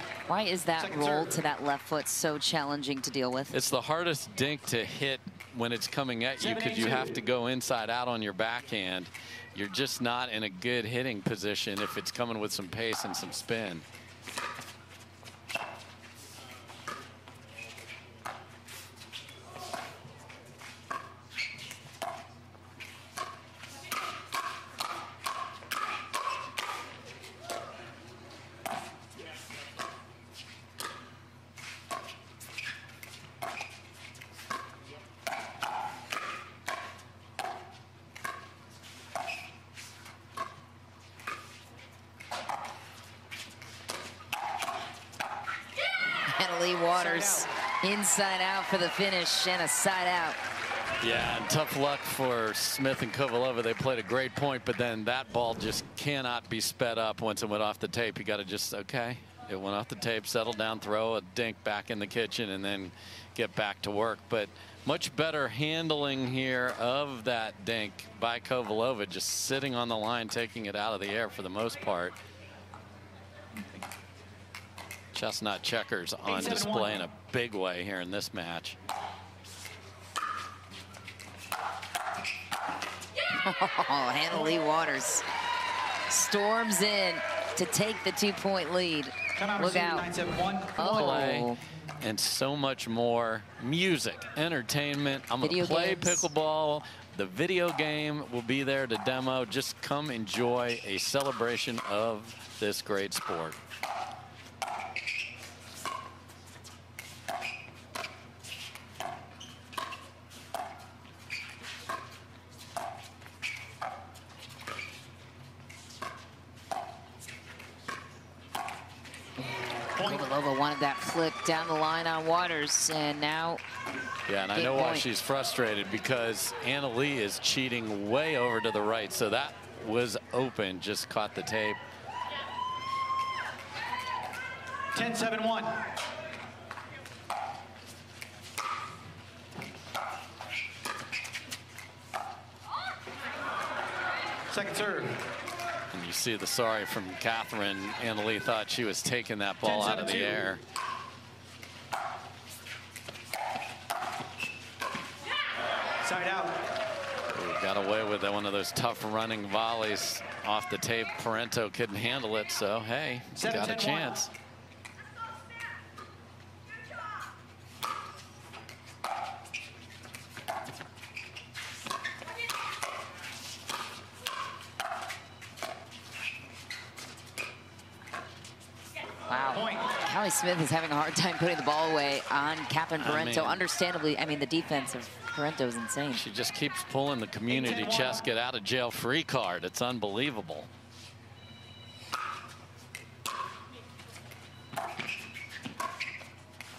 Why is that Second roll serve. to that left foot so challenging to deal with? It's the hardest dink to hit when it's coming at you because you have to go inside out on your backhand. You're just not in a good hitting position if it's coming with some pace and some spin. Anna Leigh Waters inside out for the finish and a side out. Yeah, and tough luck for Smith and Kovalova. They played a great point, but then that ball just cannot be sped up once it went off the tape. You got to just, okay, it went off the tape, settle down, throw a dink back in the kitchen, and then get back to work. But much better handling here of that dink by Kovalova, just sitting on the line, taking it out of the air for the most part. Chestnut checkers on Eight, seven, display one. in a big way here in this match. Oh, Anna Leigh Waters storms in to take the two-point lead. Timeout Look out. Nine, seven, one. play Oh, and so much more music, entertainment. I'm going to play games. pickleball. The video game will be there to demo. Just come enjoy a celebration of this great sport. Kovalova wanted that flick down the line on Waters, and now Yeah, and I Game know why she's frustrated because Anna Leigh is cheating way over to the right. So that was open, just caught the tape. 10-7-1. Second serve. And you see the sorry from Catherine. Anna Leigh thought she was taking that ball out of the 10-7-2. air. Side out. Ooh, got away with that, one of those tough running volleys off the tape. Parenteau couldn't handle it, so hey, Seven, got a 10, one. chance. Wow. Point. Smith is having a hard time putting the ball away on Catherine I Parenteau. mean- Understandably, I mean, the defense of Parenteau is insane. She just keeps pulling the community 10-1. chest get out of jail free card. It's unbelievable.